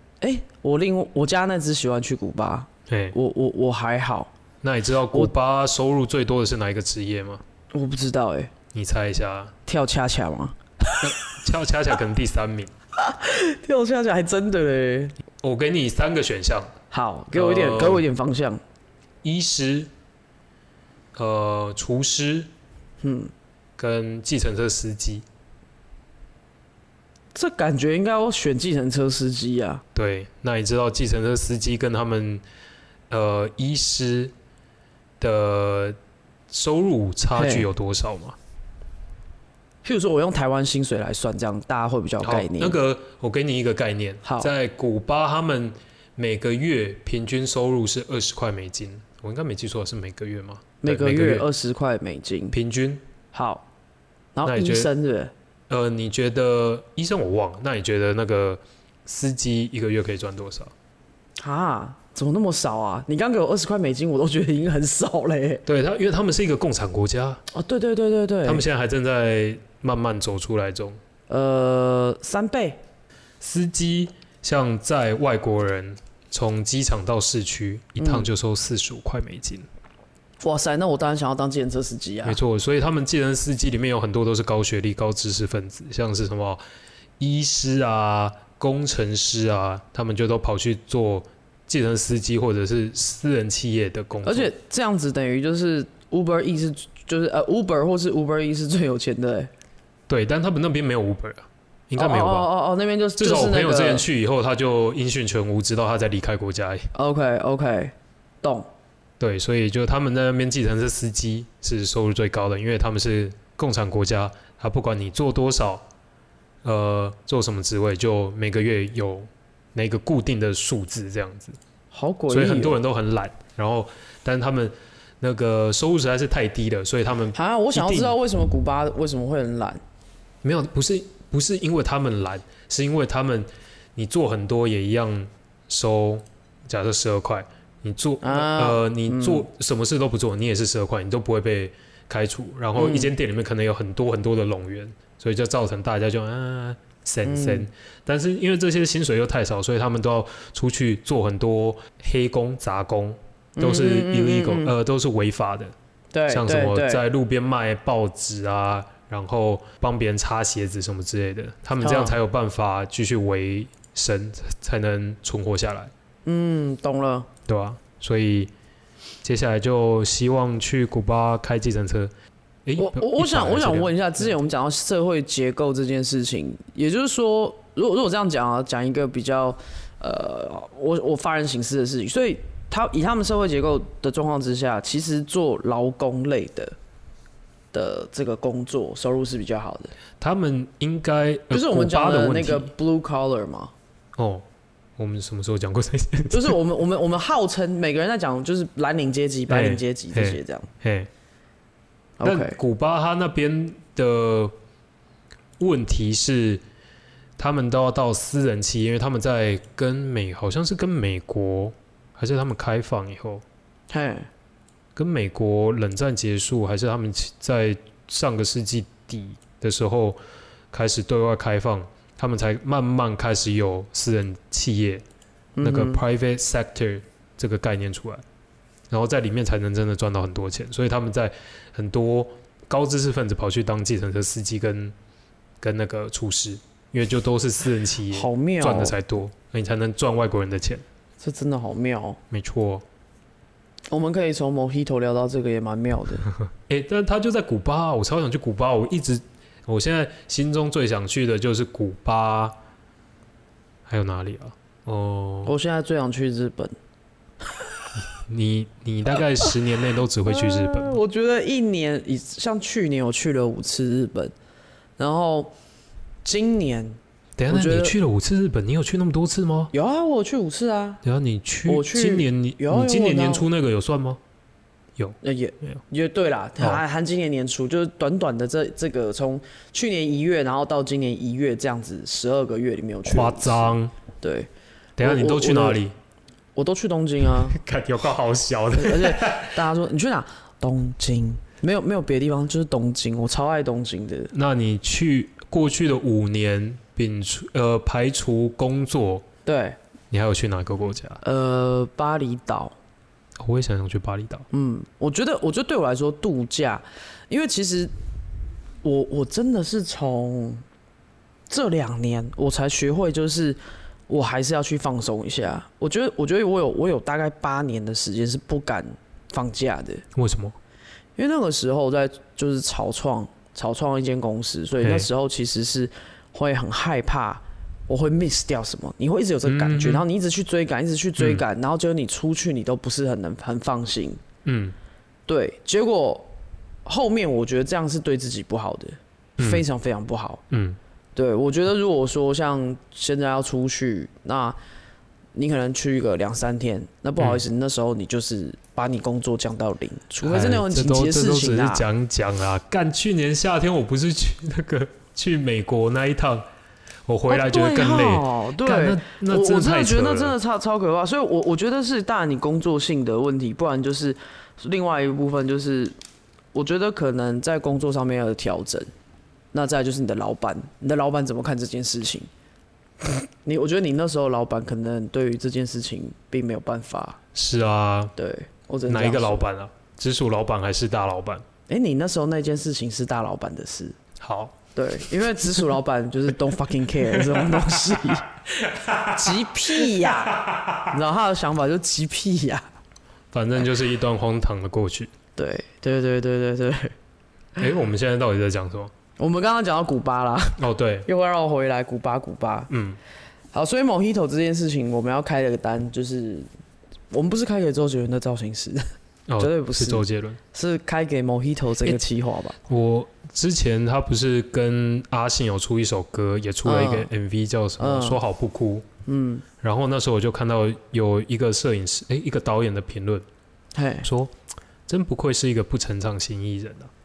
哎、我另我家那只喜欢去古巴，哎、我我我还好，那你知道古巴收入最多的是哪一个职业吗？我不知道哎、你猜一下，啊跳恰恰吗？恰恰恰可能第三名。 跳恰恰还真的嘞。我给你三个选项：好，给我一点，呃给我一点方向。医师、呃，厨师，嗯，跟计程车司机。这感觉应该我选计程车司机啊。对，那你知道计程车司机跟他们呃医师的收入差距嘿有多少吗？譬如说，我用台湾薪水来算，这样大家会比较有好概念。那个我给你一个概念。好在古巴他们每个月平均收入是二十块美金，我应该没记错是每个月吗？每对个月二十块美金。平均。好，然后那你医觉得生对不对？呃，你觉得医生我忘了，那你觉得那个司机一个月可以赚多少？啊，怎么那么少啊？你刚给我二十块美金，我都觉得已经很少嘞、对他，因为他们是一个共产国家，哦，对对对对对，他们现在还正在慢慢走出来中。呃三倍，司机像在外国人从机场到市区一趟嗯就收四十五块美金，哇塞，那我当然想要当计程车司机啊没。错。所以他们计程司机里面有很多都是高学历、高知识分子，像是什么医师啊、工程师啊，他们就都跑去做计程司机或者是私人企业的工作。而且这样子等于就是 Uber E 是就是呃 Uber 或是 Uber E 是最有钱的、欸，对，但他们那边没有 Uber 啊，应该没有哦吧？哦哦哦，那边就是至少就我是朋那友个之前去以后，他就音讯全无，直到他在离开国家而已。 OK OK，懂。对，所以就他们在那边计程车司机是收入最高的，因为他们是共产国家，他不管你做多少，呃，做什么职位，就每个月有那个固定的数字这样子。好诡异哦、所以很多人都很懒，然后但他们那个收入实在是太低了，所以他们啊，我想要一定知道为什么古巴为什么会很懒没有，不是不是因为他们懒，是因为他们你做很多也一样收，假设十二块，你做、啊呃你做什么事都不做，你也是十二块，你都不会被开除。然后一间店里面可能有很多很多的冗员，所以就造成大家就啊省省、嗯但是因为这些薪水又太少，所以他们都要出去做很多黑工杂工，都是嗯嗯嗯 illegal，、嗯嗯呃都是违法的。对，像什么对对在路边卖报纸啊，然后帮别人擦鞋子什么之类的，他们这样哦才有办法继续维生，才能存活下来，嗯，懂了。对吧、所以接下来就希望去古巴开计程车。诶，我我我想我想问一下，之前我们讲到社会结构这件事情，也就是说，如果如果这样讲啊，讲一个比较呃，我我发人省思的事情，所以他以他们社会结构的状况之下，其实做劳工类的的这个工作收入是比较好的，他们应该呃就是我们古巴讲的问那题个 blue collar 嘛，哦，我们什么时候讲过这些？就是我们我们我们号称每个人在讲就是蓝领阶级、白领阶级这些这样。 嘿，但 OK，古巴他那边的问题是，他们都要到私人企业，因为他们在跟美好像是跟美国还是他们开放以后，嘿，跟美国冷战结束，还是他们其在上个世纪底的时候开始对外开放，他们才慢慢开始有私人企业、那个嗯哼 private sector 这个概念出来，然后在里面才能真的赚到很多钱。所以他们在很多高知识分子跑去当计程车司机跟跟那个厨师，因为就都是私人企业好妙、赚的哦，才多，那你才能赚外国人的钱。这真的好妙、哦。没错，我们可以从 Mojito 聊到这个也蛮妙的。诶，但他就在古巴啊，我超想去古巴，我一直，我现在心中最想去的就是古巴，还有哪里啊？哦，我现在最想去日本，你你大概十年内都只会去日本吧，呃 我觉得一年以像去年我去了五次日本，然后今年等一我下，觉那得你去了五次日本，你有去那么多次吗？有啊，我有去五次啊，等一下你去，我去今年你有啊你今有年我拿年初那个有算吗？呃也没有也对啦，哦含含今年年初就是短短的这这个从去年一月然后到今年一月这样子十二个月里面有去夸了五次，张！对等一下我你都我去我哪的里？我都去东京 啊，看有个好小的，而且大家说你去哪？东京没有没有别的地方，就是东京，我超爱东京的。 那你去过去的五年，摒除呃排除工作，对，你还有去哪个国家？呃，巴厘岛，我也想想去巴厘岛。嗯，我觉得，我觉得对我来说度假，因为其实我我真的是从这两年我才学会，就是我还是要去放松一下。我觉得，我觉得我有我有大概八年的时间是不敢放假的，为什么？因为那个时候在就是草创草创一间公司，所以那嘿时候其实是会很害怕。我会 miss 掉什么？你会一直有这个感嗯觉，哼然后你一直去追赶，一直去追赶，然后结果你出去你都不是很能很放心。嗯，对，结果后面我觉得这样是对自己不好的，嗯非常非常不好。嗯对我觉得，如果说像现在要出去，那你可能去个两三天，那不好意思，那时候你就是把你工作降到零，除非真的有很嗯哎这紧都急的这事都情只是啊。讲讲啊。干，去年夏天我不是去那个 去美国那一趟，我回来觉得更累。哦对干哦，那对，我那我真太的觉扯得了。那真的超超可怕，所以我我觉得是当然你工作性的问题，不然就是另外一部分就是，我觉得可能在工作上面要有调整。那再来就是你的老板，你的老板怎么看这件事情？ 你我觉得你那时候老板可能对于这件事情并没有办法，是啊，对我只能哪这一样个老说？板啊？直属老板还是大老板？哎、你那时候那件事情是大老板的事，好，对，因为直属老板就是 don't fucking care 这种东 西，急屁呀、你知道他的想法就急屁呀、反正就是一段荒唐的过 去。对对对对对对，哎、我们现在到底在讲什么？我们刚刚讲到古巴啦，哦，对，又会绕回来古巴古巴。嗯，好，所以 Mojito 这件事情，我们要开了个单，就是我们不是开给周杰伦的造型师，哦，绝对不是周杰伦。是开给 Mojito 这个诶企划吧？我之前他不是跟阿信有出一首歌，也出了一个 MV 叫什么？嗯说好不哭。嗯，然后那时候我就看到有一个摄影师，哎，一个导演的评论嘿，说，真不愧是一个不成长型艺人啊。